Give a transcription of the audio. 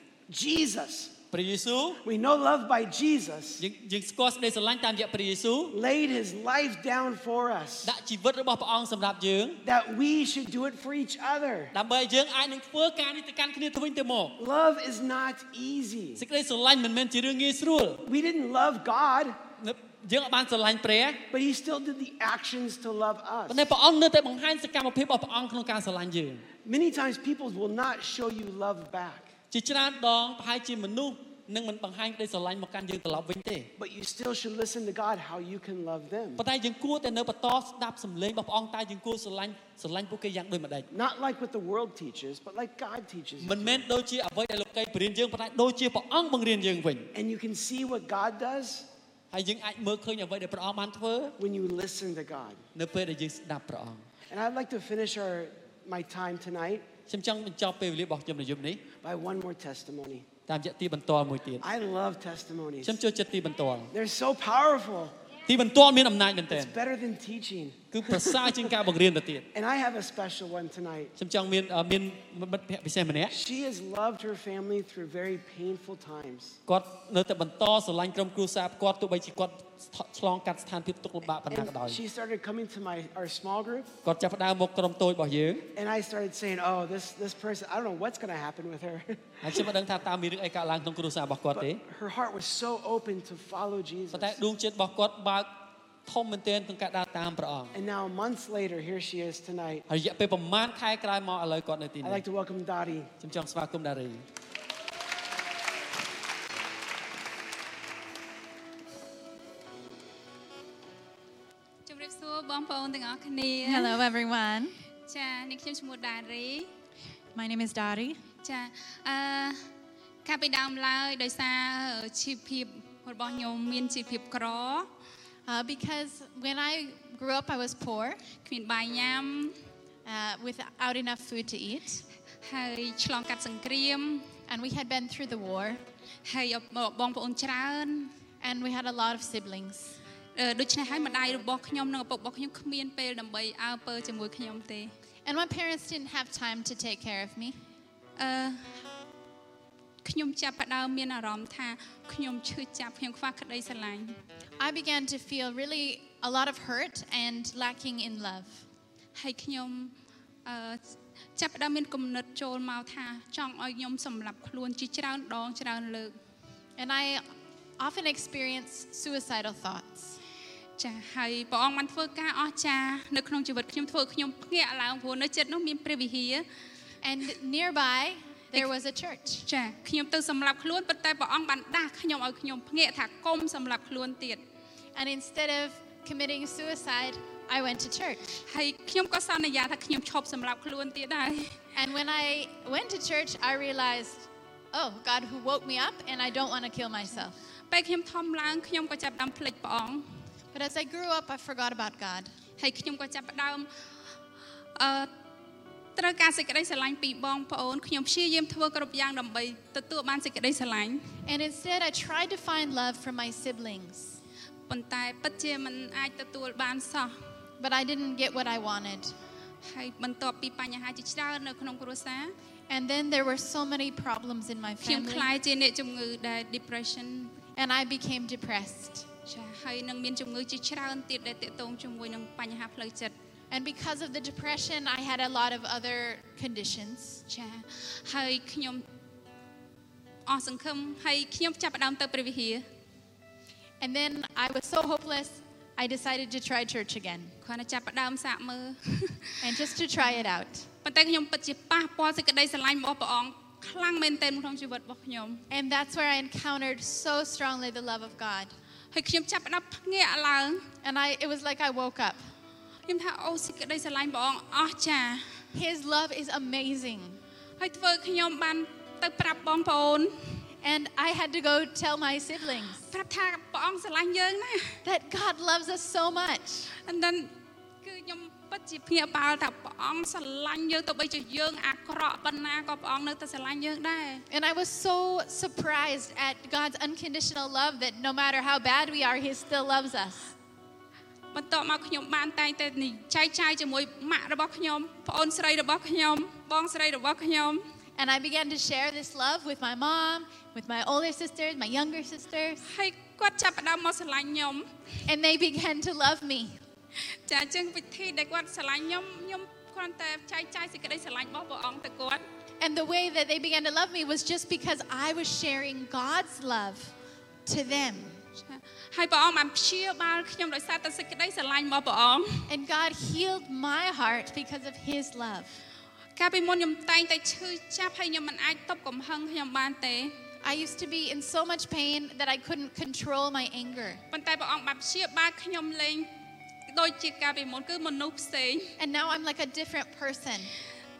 Jesus, ព្រះយេស៊ូវ we know love by Jesus, យើងយើងស្គាល់សេចក្តីស្រឡាញ់តាមរយៈព្រះយេស៊ូវ laid his life down for us, ដាក់ជីវិតរបស់ព្រះអង្គសម្រាប់យើង that we should do it for each other. ដើម្បីយើងអាចនឹងធ្វើការនេះទៅកាន់គ្នាទៅវិញទៅមក Love is not easy. សេចក្តីស្រឡាញ់មិនមែនជារឿងងាយស្រួល We didn't love God, នៅយើងអត់បានស្រឡាញ់ព្រះ but he still did the actions to love ប៉ុន្តែ us. ព្រះអង្គនៅតែបង្ហាញសកម្មភាពរបស់ព្រះអង្គក្នុងការស្រឡាញ់យើង Many times people will not show you love back, ជាច្រើនដងប្រហែលជាមនុស្សនឹងមិនបង្ហាញក្តីស្រឡាញ់មកកាន់យើងត្រឡប់វិញទេ but you still should listen to God how you can love them. ប៉ុន្តែយើងគួរតែនៅបន្តស្ដាប់សម្លេងរបស់ព្រះអង្គតើយើងគួរស្រឡាញ់ស្រឡាញ់ពួកគេយ៉ាងដូចម្ដេច Not like what the world teaches, but like God teaches. មិនមែនដូចជាអ្វីដែលលោកីបរៀនយើងប៉ុន្តែដូចជាព្រះអង្គបង្រៀនយើងវិញ And you can see what God does ហើយយើងអាចមើលឃើញអ្វីដែលព្រះអង្គបានធ្វើ when you listen to God. នៅពេលដែលយើងស្ដាប់ព្រះអង្គ And I'd like to finish our, my time tonight ខ្ញុំចង់បញ្ចប់ពេលវេលារបស់ខ្ញុំនៅយប់នេះ by one more testimony. តាមរយៈទីបន្ទាល់មួយទៀត I love testimonies. ខ្ញុំចូលចិត្តទីបន្ទាល់ They're so powerful. ទីបន្ទាល់មានអំណាចមែនទែន It's better than teaching. គឺប្រសើរជាងការបង្រៀនទៅទៀត And I have a special one tonight. ខ្ញុំចង់មានអឺមានមិត្តភក្តិពិសេសម្នាក់ She has loved her family through very painful times. គាត់នៅតែបន្តស្រឡាញ់ក្រុមគ្រួសារគាត់ទោះបីជាគាត់ឆ្លងកាត់ស្ថានភាពទុក្ខលំបាកប៉ុណ្ណា And ក៏ដោយ she started coming to my our small group, គាត់ចាប់ផ្ដើមមកក្រុមតូចរបស់យើង and I started saying, "Oh, this this person, I don't know what's going to happen with her." ហើយខ្ញុំមិនដឹងថាតើមានរឿងអីកើតឡើងក្នុងគ្រួសាររបស់គាត់ទេ But her heart was so open to follow Jesus. ប៉ុន្តែដួងចិត្តរបស់គាត់បើកធំមែនទែនក្នុងការដើរតាមព្រះអង្គ And now months later, here she is tonight. ហើយរយៈពេលប្រហែលខែក្រោយមកឥឡូវគាត់នៅទី I'd នេះ like to welcome Dottie. ខ្ញុំចង់ស្វាគមន៍ដារី ជំរាបសួរបងប្អូនទាំងអស់គ្នា Hello, everyone. ចានេះខ្ញុំឈ្មោះដារី My name is Dottie. ចាអឺកាលពីដើមឡើយដោយសារជីវភាពរបស់ខ្ញុំមានជីវភាពក្រ Uh, because when I grew up, I was poor, គ្មានបាយញ៉ាំ uh, without enough food to eat, ហើយឆ្លងកាត់សង្គ្រាម and we had been through the war. ហើយបងប្អូនច្រើន and we had a lot of siblings. អឺដូច្នេះហើយម្ដាយរបស់ខ្ញុំនិងឪពុករបស់ខ្ញុំគ្មានពេលដើម្បីអើពើជាមួយខ្ញុំទេ And my parents didn't have time to take care of me. អឺខ្ញុំចាប់ផ្ដើមមានអារម្មណ៍ថាខ្ញុំឈឺចាប់ខ្ញុំខ្វះក្តីស្រឡាញ់ I began to feel really a lot of hurt and lacking in love. ហើយខ្ញុំអឺចាប់ផ្ដើមមានគំនិតចូលមកថាចង់ឲ្យខ្ញុំសម្លាប់ខ្លួនជាច្រើនដងច្រើនលើក And I often experienced suicidal thoughts. ចា៎ហើយព្រះអង្គបានធ្វើការអស្ចារ្យនៅក្នុងជីវិតខ្ញុំធ្វើឲ្យខ្ញុំភ្ញាក់ឡើងព្រោះនៅចិត្តនោះមានព្រះវិហារ And nearby, there was a church. ចា៎ខ្ញុំទៅសម្លាប់ខ្លួនប៉ុន្តែព្រះអង្គបានដាស់ខ្ញុំឲ្យខ្ញុំភ្ញាក់ថាកុំសម្លាប់ខ្លួនទៀត And instead of committing suicide, I went to church. ហើយខ្ញុំក៏សន្យាថាខ្ញុំឈប់សម្រាប់ខ្លួនទៀតដែរ And when I went to church, I realized, oh, God who woke me up, and I don't want to kill myself. ពេលខ្ញុំធំឡើងខ្ញុំក៏ចាប់ផ្ដើមភ្លេចព្រះអង្គ But as I grew up, I forgot about God. ហើយខ្ញុំក៏ចាប់ផ្ដើមអឺត្រូវការសេចក្តីស្រឡាញ់ពីបងប្អូនខ្ញុំព្យាយាមធ្វើគ្រប់យ៉ាងដើម្បីទទួលបានសេចក្តីស្រឡាញ់ And instead, I tried to find love from my siblings, ប៉ុន្តែពិតជាมันអាចទទួលបានសោះ but I didn't get what I wanted. ហើយបន្ទាប់ពីបញ្ហាជាច្រើននៅក្នុងគ្រួសារ And then there were so many problems in my ខ្ញុំខ្លាយ family, ជាអ្នកជំងឺដែល depression and I became depressed. ចា៎ហើយនឹងមានជំងឺជាច្រើនទៀតដែលទាក់ទងជាមួយនឹងបញ្ហាផ្លូវចិត្ត And because of the depression, I had a lot of other conditions. ចាហើយខ្ញុំអស់សង្ឃឹមហើយខ្ញុំចាប់ផ្ដើមទៅព្រះវិហារ And then I was so hopeless, I decided to try church again គ្រាន់តែចាប់ផ្ដើមសាកមើល and just to try it out. ប៉ុន្តែខ្ញុំពិតជាប៉ះពាល់សេចក្តីស្រឡាញ់របស់ព្រះអង្គខ្លាំងមែនទែនក្នុងជីវិតរបស់ខ្ញុំ And that's where I encountered so strongly the love of God. ហើយខ្ញុំចាប់ផ្ដើមភ្ញាក់ឡើង And I, it was like I woke up. ខ្ញុំថាអូសេចក្តីស្រឡាញ់ព្រះអង្គអស្ចារ្យ His love is amazing. ហើយធ្វើខ្ញុំបានទៅប្រាប់បងប្អូន And I had to go tell my siblings ប្រាប់ថាព្រះអង្គស្រឡាញ់យើងណា that God loves us so much. អណ្ដឹងគឺខ្ញុំពិតជាភ្ញាក់ផ្អើលថាព្រះអង្គស្រឡាញ់យើងទោះបីជាយើងអាក្រក់ប៉ុណ្ណាក៏ព្រះអង្គនៅតែស្រឡាញ់យើងដែរ And I was so surprised at God's unconditional love that no matter how bad we are, He still loves us. បន្ទាប់មកខ្ញុំបានតែងតែនិយាយចែកចាយជាមួយម៉ាក់របស់ខ្ញុំប្អូនស្រីរបស់ខ្ញុំបងស្រីរបស់ខ្ញុំ And I began to share this love with my mom, with my older sisters, my younger sisters, ហើយគាត់ចាប់ផ្ដើមមកស្រឡាញ់ខ្ញុំ and they began to love me. ចាអញ្ចឹងវិធីដែលគាត់ស្រឡាញ់ខ្ញុំខ្ញុំគ្រាន់តែចែកចាយសេចក្តីស្រឡាញ់របស់ព្រះអង្គទៅគាត់ And the way that they began to love me was just because I was sharing God's love to them. ចាហើយព្រះអង្គបានព្យាបាលខ្ញុំដោយសារតែសេចក្តីស្រឡាញ់របស់ព្រះអង្គ And God healed my heart because of His love. កាលពីមុនខ្ញុំតែងតែឈឺចាប់ហើយខ្ញុំមិនអាចទប់កំហឹងខ្ញុំបានទេ I used to be in so much pain that I couldn't control my anger. ប៉ុន្តែព្រះអង្គបានព្យាបាលខ្ញុំលែងដូចជាកាលពីមុនគឺមនុស្សផ្សេង And now I'm like a different person.